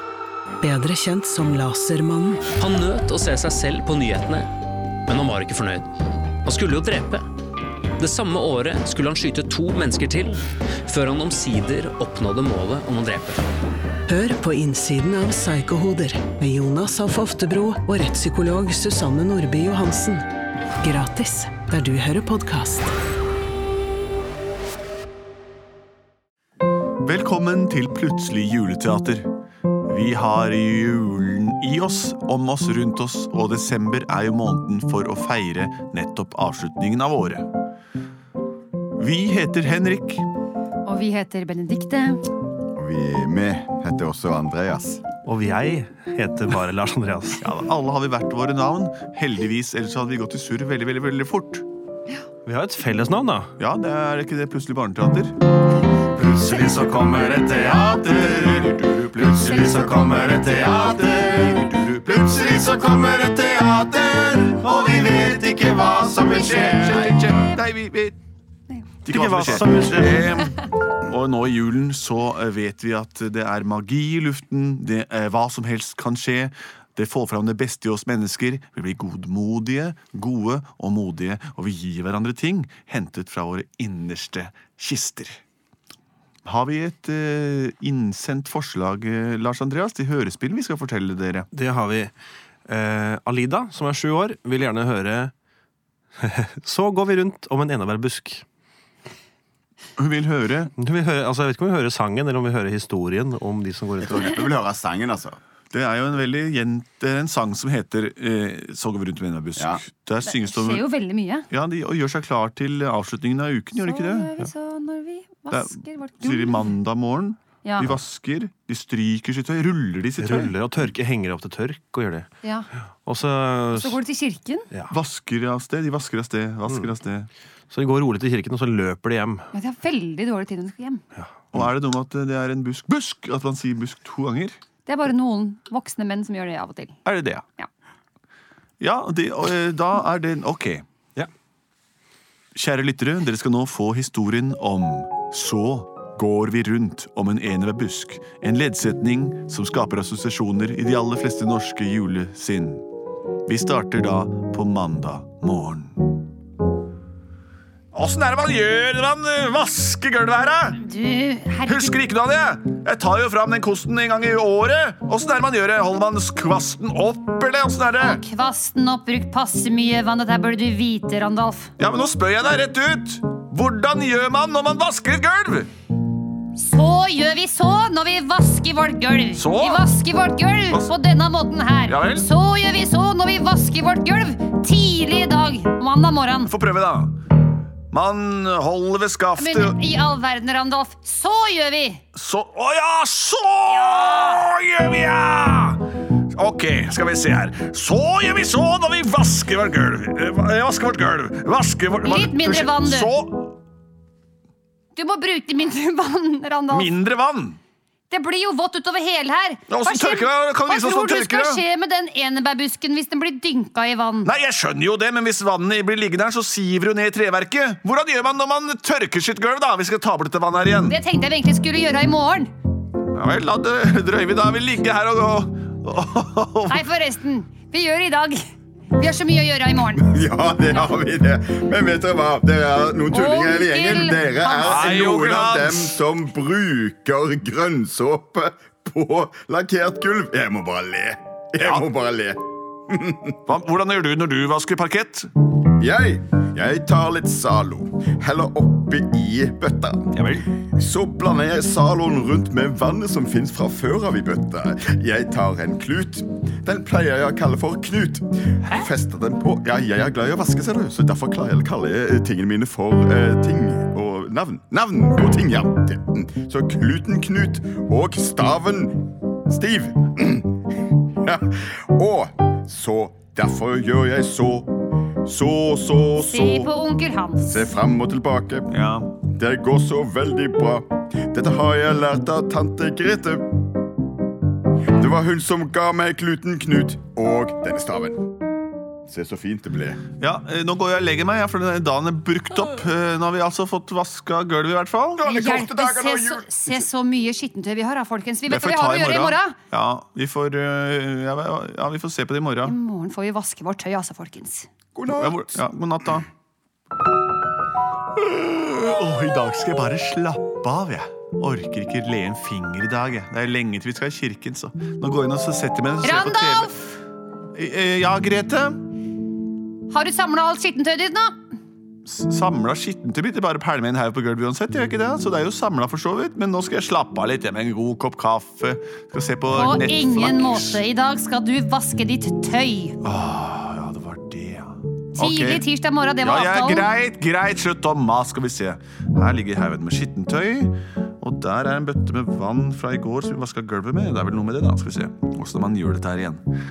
Bedre kjent som Lasermannen. Han nøt å se seg selv på nyhetene, men han var ikke fornøyd. Han skulle jo drepe. Det samme året skulle han skyte to mennesker til, før han omsider oppnådde målet om å drepe. Hør på innsiden av Psykohoder med Jonas Alf Oftebro og rettspsykolog Susanne Nordby Johansen. Gratis der du hører podkast. Velkommen til Plutselig juleteater. Vi har julen i oss, om oss, rundt oss, og desember er jo måneden for å feire nettopp avslutningen av året. Vi heter Henrik. Og vi heter Benedikte. Og vi med heter også Andreas. Og jeg heter bare Lars Andreas. Ja, alle har vi hvert våre navn. Heldigvis, ellers hadde vi gått i surr veldig, veldig, veldig fort. Vi har et fellesnavn, da. Ja, det er ikke det Plutselig barneteater? Plutselig så kommer et teater. Plutselig så kommer et teater. Plutselig så kommer et teater, og vi vet ikke hva som vil skje. Nei, vi vet Ikke hva som vil skje. Eh, Og nå i julen så eh, vet vi at det er magi i luften. Det er hva som helst kan skje. Det får fram det beste i oss mennesker. Vi blir godmodige, gode og modige. Og vi gir hverandre ting hentet fra våre innerste kister. Har vi et eh, innsendt forslag, eh, Lars Andreas, til hørespill vi skal fortelle dere? Det har vi. Eh, Alida, som er sju år, vil gjerne høre Så går vi rundt om en enebærbusk. Hun vil høre Hun vil høre- Altså, jeg vet ikke om vi hører sangen, eller om vi hører historien om de som går rundt Jeg tror og neppe vi vil høre sangen, altså. Det er jo en veldig gjent, det er en sang som heter eh, 'Så går vi rundt med en busk'. Ja. Der synges det om skjer jo veldig mye. Ja, de, og gjør seg klar til avslutningen av uken, gjør de ikke Så eh, gjør vi det? så når vi vasker vårt Så sier de gulv. mandag morgen, Ja. de vasker, de stryker sitt tøy, ruller de sitt tøy. ruller og tørker, henger opp til tørk og gjør det. Ja. Og så, Så går du til kirken. Vasker av sted, de vasker av sted, vasker av sted. så de går rolig til kirken, og så løper de hjem. Men de har veldig dårlig tid når de skal hjem. Og er det noe med at det er en busk Busk! At man sier busk to ganger? Det er bare noen voksne menn som gjør det av og til. Er det det, Ja. Ja, det, og eh, da er det Ok. Ja. Kjære lyttere, dere skal nå få historien om Så går vi rundt om en enebærbusk. En leddsetning som skaper assosiasjoner i de aller fleste norske julesinn. Vi starter da på mandag morgen. Åssen er det man gjør når man eh, vasker gulvet her, da? Du, herregud. Husker ikke noe av det? Jeg tar jo fram den kosten en gang i året. Åssen er det man gjør det? Holder man kvasten opp, eller åssen er det? Kvasten oppbrukt passe mye vann. Dette her burde du vite, Randolf. Ja, men nå spør jeg deg rett ut. Hvordan gjør man når man vasker et gulv? Så gjør vi så når vi vasker vårt gulv. Så? Vi vasker vårt gulv Vas- på denne måten her. Ja vel. Så gjør vi så når vi vasker vårt gulv tidlig i dag. Mandag morgen. Få prøve, da. Man holder ved Men skaftet i all verden, Randolf, så gjør vi! Så Å ja, så gjør vi ja! Ok, skal vi se her. Så gjør vi så når vi vasker vårt gulv. Eh, va- eh, Vasker vårt gulv. Vasker vårt Litt Unnskyld, mindre vann, du. Så Du må bruke mindre vann, Randolf. mindre vann. Det blir jo vått utover hele her. Ja, hvordan skjer- tørker det? Kan du hva vise oss hvordan tror du tørker skal det? skje med den enebærbusken hvis den blir dynka i vann? Nei, jeg skjønner jo det, men hvis vannet blir liggende her, så siver det jo ned i treverket. Hvordan gjør man når man tørker sitt gulv, da? Vi skal ta bort dette vannet her igjen. Det tenkte jeg vi egentlig skulle gjøre i morgen. Ja vel, la det drøye vi da. Vi ligger her og og- og- Nei, forresten. Vi gjør det i dag. Vi har så mye å gjøre i morgen. Ja, det har vi det. Men vet dere hva? Dere er noen tullinger hele gjengen. Dere Hans. er Nei, noen Hans. av dem som bruker grønnsåpe på lakkert gulv. Jeg må bare le. Jeg må bare le. Hva- Hvordan gjør du når du vasker parkett? Jeg, jeg tar litt Zalo, heller oppi i bøtta. Så blander jeg Zaloen rundt med vannet som fins fra før av i bøtta. Jeg tar en klut. Den pleier jeg å kalle for Knut. Fester den på Ja, jeg er glad i å vaske, ser du, så derfor klarer jeg- kaller jeg eh, tingene mine for eh, ting og navn. Navn og ting, ja. Mm. Så kluten Knut og staven Stiv. Ja. Og så Derfor gjør jeg så. Så, så, Se på så. onkel Hans. Se fram og tilbake. Ja. Det går så veldig bra. Dette har jeg lært av tante Grete. Det var hun som ga meg kluten Knut og denne staven. Se så fint det ble. Ja, eh, Nå går jeg og legger meg, ja, for denne dagen er brukt opp. Eh, Nå har vi altså fått vaska gulvet, i hvert fall. Alle korte Hjelpe, dager se, nå, så, jul. se så mye skittentøy vi har, da, folkens. Vi Det vet hva får vi vi ta har å gjøre i morgen. Ja, vi får, eh, ja, ja, vi får se på det i I morgen. morgen får vi vaske vårt tøy, altså, folkens. God Ja, hvor- natt. ja, god natt, da. Åh, I dag skal jeg bare slappe av, jeg. Orker ikke le en finger i dag. jeg Det er lenge til vi skal i kirken. så Nå går jeg inn og så setter jeg meg og ser på TV. Randolf! Eh, Ja, Grete? Har du samla alt skittentøyet ditt nå? samla skittentøy mitt. Jeg bare pælmer en haug på gulvet uansett. gjør jeg ikke det? Så det er jo samla for så vidt. Men nå skal jeg slappe av litt jeg, med en god kopp kaffe. Skal se på På Netflix. ingen måte. I dag skal du vaske ditt tøy. Ja, det var det, ja. Tidlig Ok. tirsdag morgen, det Ja, var ja, avtalen. greit, greit, slutt å mase, skal vi se. Her ligger haugen med skittentøy. Og der er en bøtte med vann fra i går som vi vaska gulvet med. Det er vel noe med det, da. Skal vi se. Åssen man gjør dette her igjen.